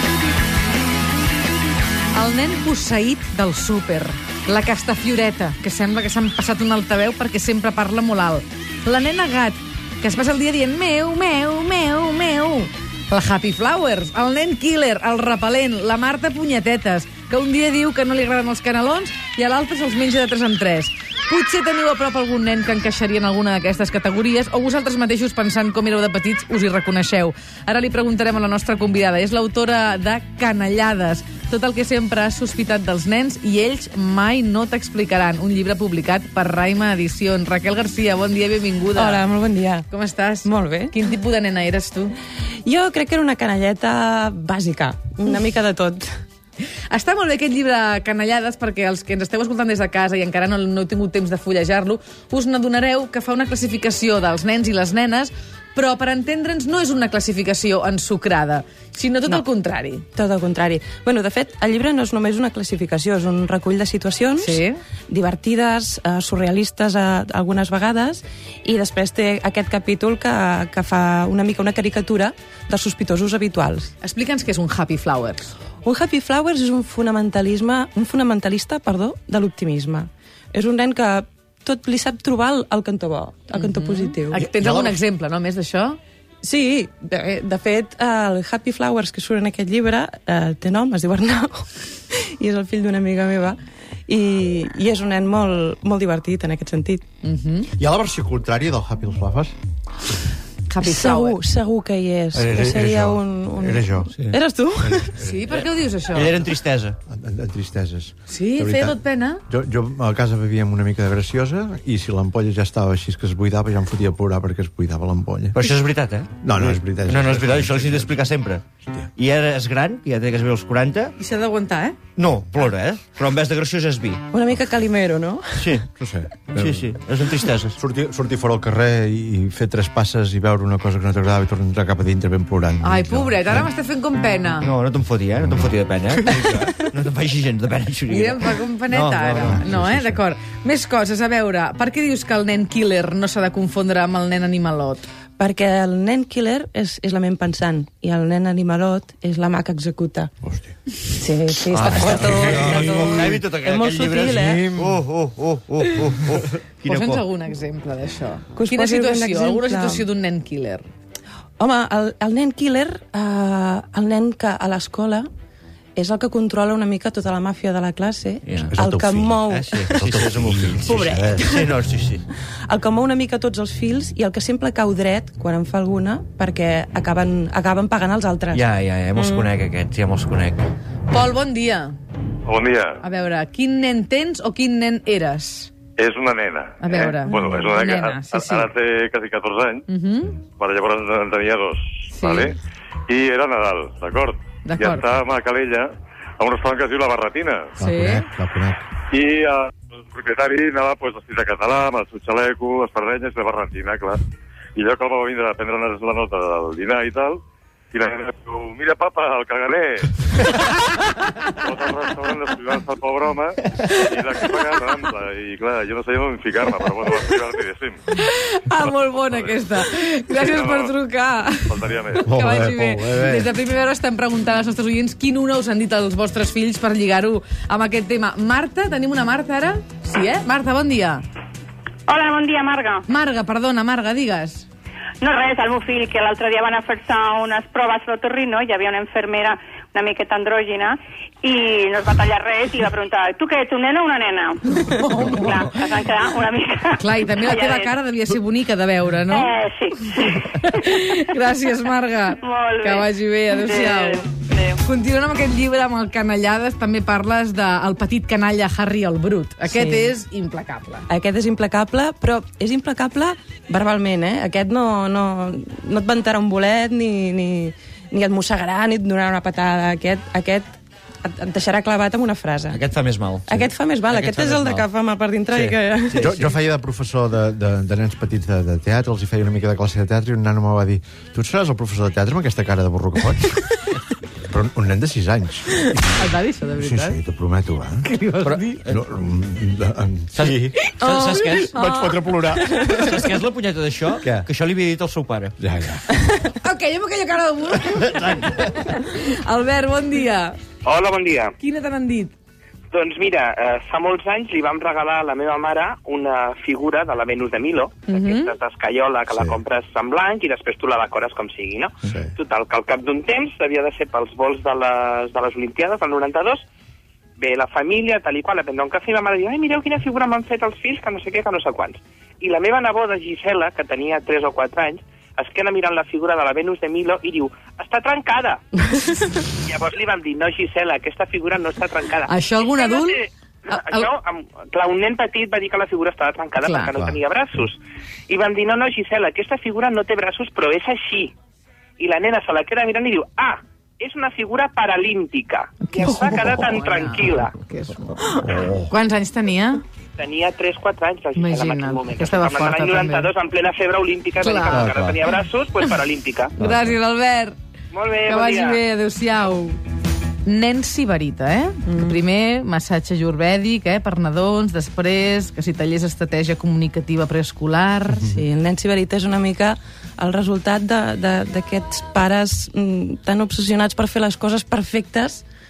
posseït del súper. La Castafioreta, que sembla que s'han passat un altaveu perquè sempre parla molt alt. La nena gat, que es passa el dia dient meu, meu, meu, meu. La Happy Flowers, el nen killer, el repel·lent, la Marta Punyetetes, que un dia diu que no li agraden els canelons i a l'altre se'ls menja de 3 en 3. Potser teniu a prop algun nen que encaixaria en alguna d'aquestes categories o vosaltres mateixos pensant com éreu de petits us hi reconeixeu. Ara li preguntarem a la nostra convidada. És l'autora de Canellades, tot el que sempre has sospitat dels nens i ells mai no t'explicaran. Un llibre publicat per Raima Edicions. Raquel Garcia, bon dia i benvinguda. Hola, Ah, molt bon dia. Com estàs? Molt bé. Quin tipus de nena eres tu? Jo crec que era una canalleta bàsica, una mica de tot. Està molt bé aquest llibre Canellades perquè els que ens esteu escoltant des de casa i encara no, no heu tingut temps de fullejar-lo, us n'adonareu que fa una classificació dels nens i les nenes, però per entendre'ns no és una classificació ensucrada, sinó tot No. el contrari. Tot el contrari. Bueno, de fet, el llibre no és només una classificació, és un recull de situacions Sí. divertides, eh, surrealistes eh, algunes vegades, i després té aquest capítol que, que fa una mica una caricatura dels sospitosos habituals. Explica'ns què és un Happy Flowers. Un Happy Flowers és un fonamentalisme, un fonamentalista, perdó, de l'optimisme. És un nen que tot li sap trobar el, el cantó bo, el cantó positiu. Tens algun exemple, no, a més d'això? Sí, de, eh, de fet, el Happy Flowers que surt en aquest llibre eh, té nom, es diu Arnau, i és el fill d'una amiga meva, i, i és un nen molt, molt divertit en aquest sentit. Hi ha la versió contrària del Happy Flowers? Happy Segur, Flowers. segur que hi és. Era- que era seria jo. un, un... Era jo. Sí. Eres tu? Sí, per què ho dius, això? Ell era en tristesa. En, en, en tristeses. Sí, De feia veritat. tot pena. Jo, jo a casa bevia amb una mica de graciosa i si l'ampolla ja estava així que es buidava, ja em fotia a plorar perquè es buidava l'ampolla. Però això és veritat, eh? No, no és veritat. No, no és veritat, això l'he d'explicar sempre. Hòstia. I ara és gran, que ja té que es veu els 40. I s'ha d'aguantar, eh? No, plora, eh? Però en vez de graciós és vi. Una mica Calimero, no? Sí, No sé. sí, sí, és en tristeses. Sortir, sortir fora al carrer i, i fer tres passes i veure una cosa que no t'agradava i tornar a entrar cap a dintre ben plorant. Ai, pobret, ara m'està fent com pena. No, no te'n foti, eh? No te'n foti de pena, eh? No te'n faci gens de pena, Mira, Xurina. em fa com peneta, ara. No, eh? D'acord. Més coses, a veure. Per què dius que el nen killer no s'ha de confondre amb el nen animalot? Perquè el nen killer és, és la ment pensant i el nen animalot és la mà que executa. Hòstia. Sí, sí, Ah, està fort. Tot, tot, heavy, tot És aquell, molt aquell llibre. sutil, eh? Sí. Oh, oh, oh, oh, oh, oh. Quina Posa'ns por. algun exemple d'això. Que us Quina posi algun situació? Alguna exemple. situació d'un nen killer? Home, el, el nen killer, eh, el nen que a l'escola és el que controla una mica tota la màfia de la classe, Ja. És el el, teu que fill, mou, Eh, sí, sí, sí, és un bon fill. Pobret. Sí, no, sí, sí. el que mou una mica tots els fils i el que sempre cau dret quan en fa alguna perquè acaben, acaben pagant els altres. Ja, ja, ja Mm. me'ls conec, aquests, ja me'ls conec. Pol, bon dia. Bon dia. A veure, quin nen tens o quin nen eres? És una nena. A veure. Eh? Bueno, és una nena, Nena, sí, sí. Ara té quasi 14 anys, mm Mhm. -hmm. però llavors en tenia dos, Sí. vale? I era Nadal, d'acord? I D'acord. estàvem a Calella, a un restaurant que es diu La Barretina. La conec, la conec. I eh, el propietari anava pues, vestit de català, amb el seu xaleco, les perdenyes i la barretina, clar. I allò que el va vindre a prendre la nota del dinar i tal, i la nena diu, mira, papa, el caganer! Tot el restaurant desfillant el pobre home i la cagada ampla. I clar, jo no sabia on ficar-me, però bueno, va ficar diguéssim. Ah, molt bona aquesta. Gràcies Sí, no, per no. trucar. Faltaria més. Que Molt bé, vagi bé. molt bé. Des de primera hora estem preguntant als nostres oients quin una us han dit els vostres fills per lligar-ho amb aquest tema. Marta, tenim una Marta ara? Sí, eh? Marta, bon dia. Hola, bon dia, Marga. Marga, perdona, Marga, digues. No res, el meu fill, que l'altre dia van a fer-se unes proves a l'otorrino, hi havia una infermera una miqueta andrògina, i no es va tallar res, i li va preguntar, tu què ets, un nen o una nena? Clar, es van quedar una mica... Clar, i també la teva calladets. cara devia ser bonica de veure, no? Eh, sí. Gràcies, Marga. Molt bé. Que vagi bé, adéu-siau. Adéu, adéu. Continuant amb aquest llibre, amb el Canellades, també parles del petit canalla Harry el Brut. Aquest Sí. és implacable. Aquest és implacable, però és implacable verbalment, eh? Aquest no, no, no et ventarà un bolet, ni, ni, ni et mossegarà, ni et donarà una patada. Aquest, aquest et, et deixarà clavat amb una frase. Aquest fa més mal. Sí. Aquest fa més mal, aquest, fa aquest és més el de mal. que fa mal per dintre sí. i que... Sí, jo, jo feia de professor de, de, de nens petits de, de teatre, els hi feia una mica de classe de teatre i un nano me va dir tu et seràs el professor de teatre amb aquesta cara de burro que fots? Però un, un nen de 6 anys. Et va dir això, de Sí, veritat? sí, t'ho prometo, eh? Què li vas Però, dir? No, mm, de- em- sí. Oh. Saps, saps què és? Vaig fotre a plorar. Saps què és la punyeta d'això? Què? Que això li havia dit al seu pare. Ja, ja. Ok, jo amb aquella cara de burro. Albert, bon dia. Hola, bon dia. Quina te n'han dit? Doncs mira, eh, fa molts anys li vam regalar a la meva mare una figura de la Venus de Milo, mm -hmm. d'aquestes d'escaiola que sí. la Sí. compres en blanc i després tu la decores com sigui, no? Sí. Total, que al cap d'un temps havia de ser pels vols de les, de les Olimpiades del 92, ve la família, tal i qual, a prendre un cafè, i ma mare diu, ai, mireu quina figura m'han fet els fills, que no sé què, que no sé quants. I la meva neboda, Gisela, que tenia 3 o 4 anys, es queda mirant la figura de la Venus de Milo i diu, està trencada! Llavors li vam dir, no, Gisela, aquesta figura no està trencada. Això algun Gisela adult- té- A- a- Això, amb... clar, un nen petit va dir que la figura estava trencada Clar. perquè no Clar. tenia braços. I van dir, no, no, Gisela, aquesta figura no té braços, però és així. I la nena se la queda mirant i diu, ah, és una figura paralímpica. I es va quedar tan bona. tranquil·la. Que és... Quants anys tenia? Tenia 3-4 anys la Gisela en Imagina't, aquell moment. que estava Estem parlant de forta, l'any 92, en plena febre olímpica, Clar. clar, que Clar, encara clar. tenia braços, doncs paralímpica. Gràcies, Albert. Molt bé, Que Eh, bon vagi dia. bé, adeu-siau. Nen sibarita, eh? Mm. Primer, massatge jurvèdic, eh? Per nadons, després, que si tallers estratègia comunicativa preescolar... Mm-hmm. Sí, el nen siberita és una mica el resultat de- de- d'aquests pares mm, tan obsessionats per fer les coses perfectes